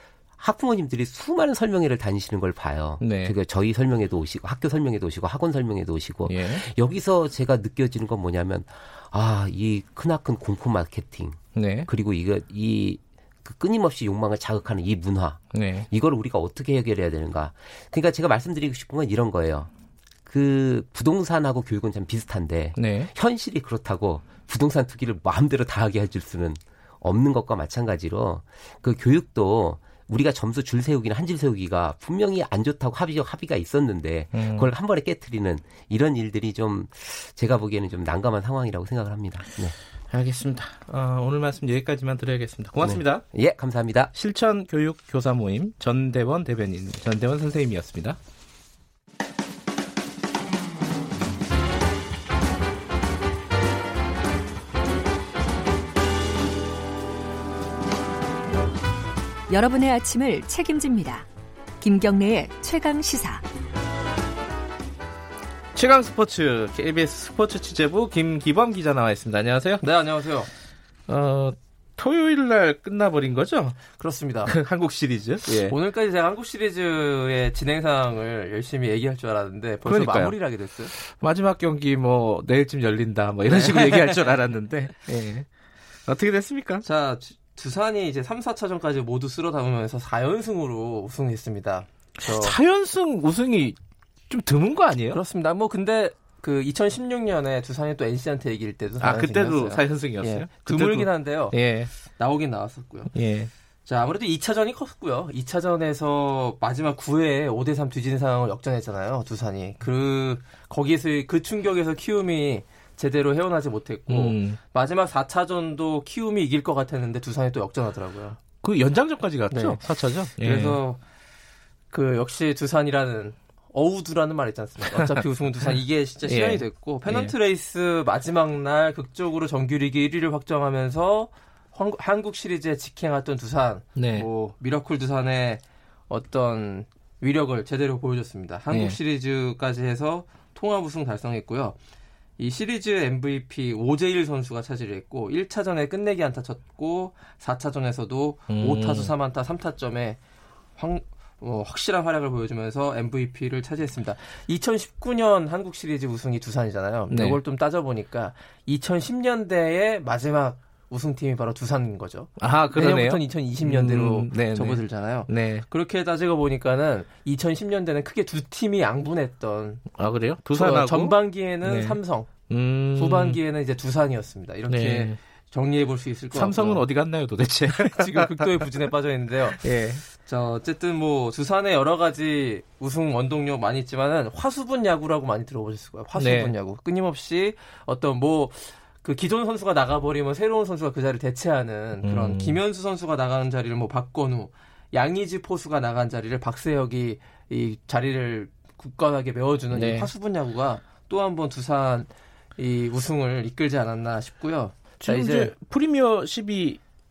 학부모님들이 수많은 설명회를 다니시는 걸 봐요. 네. 그러니까 저희 설명회도 오시고 학교 설명회도 오시고 학원 설명회도 오시고 예. 여기서 제가 느껴지는 건 뭐냐면 아 이 크나큰 공포 마케팅 네. 그리고 이거 이 그 끊임없이 욕망을 자극하는 이 문화. 네. 이걸 우리가 어떻게 해결해야 되는가. 그러니까 제가 말씀드리고 싶은 건 이런 거예요. 그 부동산하고 교육은 참 비슷한데 네. 현실이 그렇다고 부동산 투기를 마음대로 다 하게 해줄 수는 없는 것과 마찬가지로 그 교육도 우리가 점수 줄 세우기나 한 줄 세우기가 분명히 안 좋다고 합의적 합의가 있었는데 음. 그걸 한 번에 깨뜨리는 이런 일들이 좀 제가 보기에는 좀 난감한 상황이라고 생각을 합니다. 네. 알겠습니다. 어, 오늘 말씀 여기까지만 드려야겠습니다. 고맙습니다. 네. 예, 감사합니다. 실천 교육 교사 모임 전대원 대변인, 전대원 선생님이었습니다. 여러분의 아침을 책임집니다. 김경래의 최강 시사. 최강 스포츠 KBS 스포츠 취재부 김기범 기자 나와 있습니다. 안녕하세요. 네, 안녕하세요. 어, 토요일 날 끝나버린 거죠? 그렇습니다. 한국 시리즈. 예. 오늘까지 제가 한국 시리즈의 진행 상황을 열심히 얘기할 줄 알았는데 벌써 그러니까요. 마무리를 하게 됐어요. 마지막 경기 뭐 내일쯤 열린다 뭐 이런 식으로 얘기할 줄 알았는데 예. 어떻게 됐습니까? 자, 두산이 이제 3, 4차전까지 모두 쓸어 담으면서 4연승으로 우승했습니다. 4연승 우승이 좀 드문 거 아니에요? 그렇습니다. 뭐 근데 그 2016년에 두산이 또 NC한테 이길 때도 아 그때도 4연승이었어요? 예, 드물긴 한데요. 예. 나오긴 나왔었고요. 예. 자, 아무래도 2차전이 컸고요. 2차전에서 마지막 9회에 5대 3 뒤진 상황을 역전했잖아요. 두산이. 그 거기서 그 충격에서 키움이 제대로 헤어나지 못했고 음. 마지막 4차전도 키움이 이길 것 같았는데 두산이 또 역전하더라고요. 그 연장전까지 갔죠? 네. 4차전. 예. 그래서 그 역시 두산이라는 어우두라는 말 있지 않습니까? 어차피 우승은 두산 이게 진짜 예. 실현이 됐고 페넌트 예. 레이스 마지막 날 극적으로 정규리그 1위를 확정하면서 한국 시리즈에 직행했던 두산, 네. 뭐 미라클 두산의 어떤 위력을 제대로 보여줬습니다. 한국 네. 시리즈까지 해서 통합 우승 달성했고요. 이 시리즈 MVP 오재일 선수가 차지를 했고 1차전에 끝내기 안타 쳤고 4차전에서도 음. 5타수 3안타 3타점에 황, 어, 확실한 활약을 보여주면서 MVP를 차지했습니다. 2019년 한국 시리즈 우승이 두산이잖아요. 네. 이걸 좀 따져보니까 2010년대의 마지막 우승팀이 바로 두산인 거죠. 아, 그러네요. 내년부터는 2020년대로 음, 네, 네. 접어들잖아요. 네. 그렇게 따지고 보니까는 2010년대는 크게 두 팀이 양분했던. 아, 그래요? 두산하고 전반기에는 네. 삼성, 음... 후반기에는 이제 두산이었습니다. 이렇게 네. 정리해 볼 수 있을 것 같아요. 삼성은 어디 갔나요, 도대체? 지금 극도의 부진에 빠져 있는데요. 예. 자, 어쨌든 뭐 두산의 여러 가지 우승 원동력 많이 있지만은 화수분 야구라고 많이 들어보셨을 거예요. 화수분 네. 야구. 끊임없이 어떤 뭐 그 기존 선수가 나가버리면 새로운 선수가 그 자리를 대체하는 그런 음. 김현수 선수가 나가는 자리를 뭐 박건우, 양의지 포수가 나간 자리를 박세혁이 이 자리를 굳건하게 메워주는 네. 이 화수분 야구가 또 한 번 두산 이 우승을 이끌지 않았나 싶고요. 자, 이제 프리미어 12